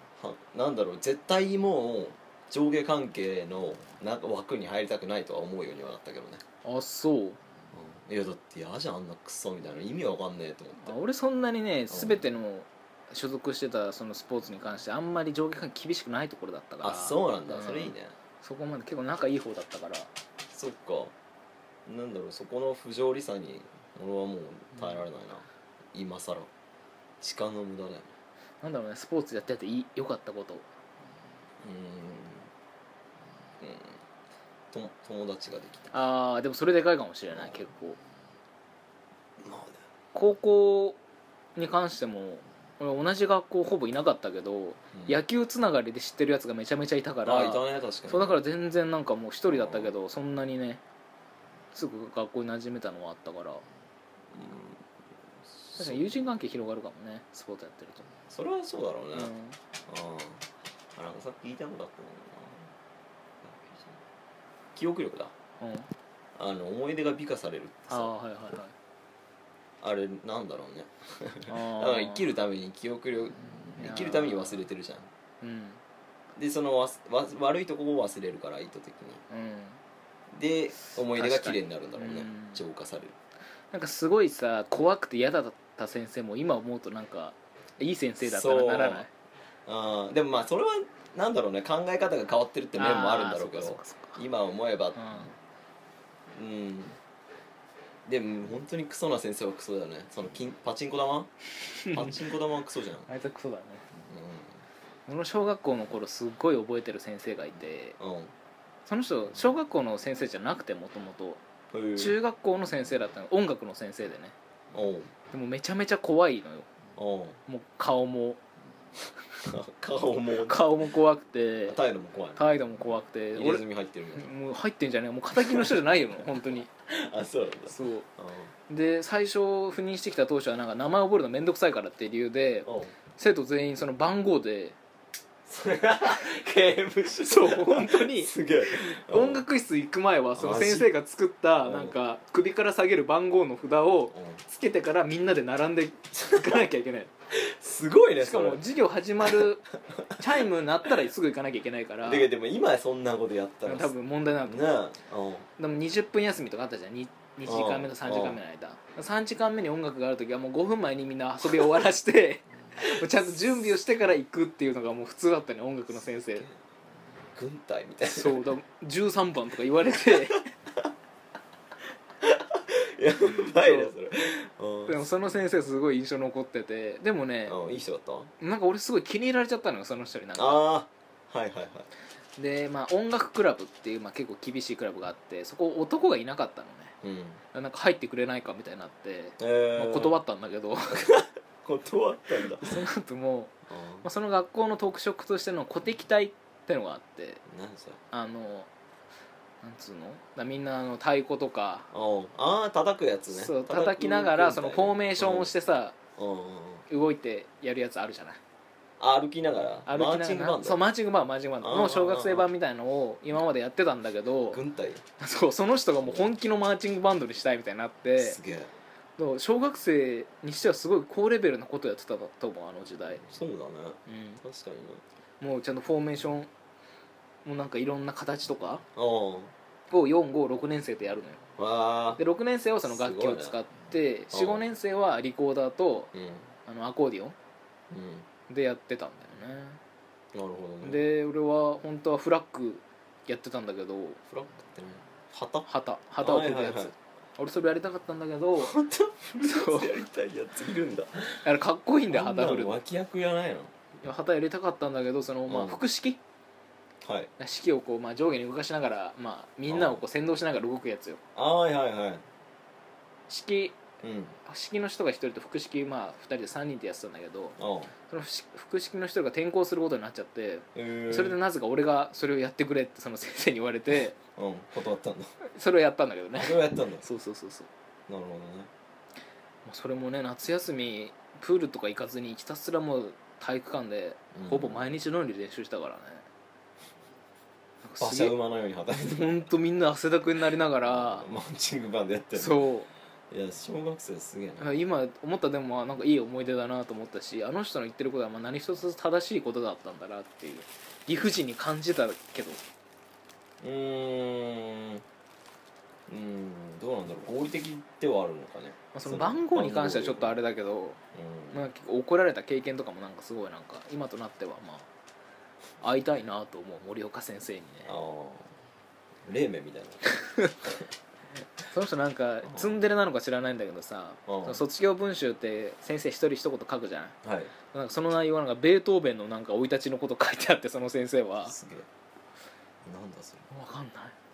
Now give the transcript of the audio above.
んはなんだろう絶対もう上下関係のなんか枠に入りたくないとは思うようにはなったけどね、あそううんいやだって嫌じゃんあんなクソみたいな意味わかんねえと思あって俺そんなにね全ての所属してたそのスポーツに関してあんまり上下関係厳しくないところだったからあそうなんだ、それいいねそこまで結構仲いい方だったからそっかなんだろうそこの不条理さに俺はもう耐えられないな、今更時間の無駄だよなんだろうねスポーツやってていい良かったことうんうんと友達ができたあーでもそれでかいかもしれない結構まあね高校に関しても俺同じ学校ほぼいなかったけど、うん野球つながりで知ってるやつがめちゃめちゃいたからあいたね確かにそうだから全然なんかもう一人だったけどそんなにねすぐ学校に馴染めたのはあったからうん確かに友人関係広がるかもねスポーツやってると、それはそうだろうね、うあんあなんかさっき言いたいことあったんだけどな記憶力だうん、あの思い出が美化されるってああさはいはいはいあれなんだろうねだあかあら生きるために記憶力生きるために忘れてるじゃんうんうんでそのわすわ悪いとこを忘れるから意図的にで思い出が綺麗になるんだろうね確かにうん浄化されるなんかすごいさ怖くて嫌だった先生も今思うとなんかいい先生だったらならないあーでもまあそれはなんだろうね考え方が変わってるって面もあるんだろうけあーそっどかそっかそっか今思えばううんでも本当にクソな先生はクソだよねその金パチンコ 玉パチンコ玉はクソじゃん、うんんあいつはクソだね俺の小学校の頃すっごい覚えてる先生がいてうんその人小学校の先生じゃなくてもともとへー中学校の先生だったの音楽の先生でねおうでもめちゃめちゃ怖いのよおうもう顔も顔も顔も怖くて態度も怖い態度も怖くて入れ俺墨入ってるみたいもう入ってんじゃねえもう敵の人じゃないよもう 本当になあそうなんだそううんで最初赴任してきた当初はなんか名前覚えるの面倒くさいからっていう理由でおう生徒全員その番号でそれが刑務所そう本当にすげえおう音楽室行く前はその先生が作ったマジなんか首から下げる番号の札をおうつけてからみんなで並んでいかなきゃい けないすごいねしかもそれ授業始まるチャイム鳴ったらすぐ行かなきゃいけないから だけどでも今そんなことやったら多分問題なんだと思うなあおうでも20分休みとかあったじゃん 2, 2時間目と3時間目の間3時間目に音楽がある時はもう5分前にみんな遊び終わらして もうちゃんと準備をしてから行くっていうのがもう普通だったね音楽の先生軍隊みたいな そうだ13番とか言われてい やばいねそれうんでもその先生すごい印象残っててでもねうんいい人だったなんか俺すごい気に入られちゃったのよその人になんかああはいはいはいでまあ音楽クラブっていう、まあ、結構厳しいクラブがあってそこ男がいなかったのねうんなんか入ってくれないかみたいになって、えまあー、断ったんだけど 断ったんだその後もまあ、その学校の特色としての鼓笛隊ってのがあって何それあのなんつうのだみんなあの太鼓とか、うんああ叩くやつねそう叩きながらそのフォーメーションをしててさ、うん動いてやるやつあるじゃない歩きなが歩らきマーなチングがバンらドそうマーチングバンドマーチングバンドのあー小学生版みたいのを今までやってたんだけど軍隊 そうその人がもう本気のマーチングバンドにしたいみたいになってすげえそう小学生にしてはすごい高レベルなことやってたと思うあの時代、そうだねう確かにん、ねもうちゃんとフォーメーションもなんかいろんな形とかうんを456年生でやるのよわあで6年生はその楽器を使って、すごいね45年生はリコーダーとうんうんあのアコーディオンでやってたんだよね、なるほどねで俺は本当はフラッグやってたんだけどフラッグってね旗旗旗を振るやつ、はいはいはい俺それやりたかったんだけど旗振そうやりたいやついるんだあれかっこいいんだよあ旗振なるののい脇役やないのや旗やりたかったんだけどその、まうあ、ん複式はい式をこう、まあ、上下に動かしながら、まあ、みんなをこう先導しながら動くやつよあーはいはいはい式うん式の人が1人と複式、まあ、2人で3人でやってたんだけどあその複式の人が転校することになっちゃってえそれでなぜか俺がそれをやってくれってその先生に言われて うん断ったんだそれをやったんだけどねそれをやったんだなるそうそうそうそうほどねもうそれもね夏休みプールとか行かずにひたすらもう体育館でうんほぼ毎日のように練習したからね、なんか馬すげ車え馬のように働いてほんとみんな汗だくになりながらマーチングバンドやってるそういや小学生すげえな今思ったでもまあなんかいい思い出だなと思ったしあの人の言ってることはまあ何一つ正しいことだったんだなっていう理不尽に感じたけどうーんうーんどうなんだろう合理的ではあるのかねまあ、その番号に関してはちょっとあれだけど、うんまあ、結構怒られた経験とかもなんかすごいなんか今となってはまあ会いたいなと思う森岡先生にねあー冷麺みたいなその人なんかツンデレなのか知らないんだけどさうんその卒業文集って先生一人一言書くじゃないはいなんかその内容はなんかベートーベンのなんか生い立ちのこと書いてあってその先生はすげえなんだそれ分かんない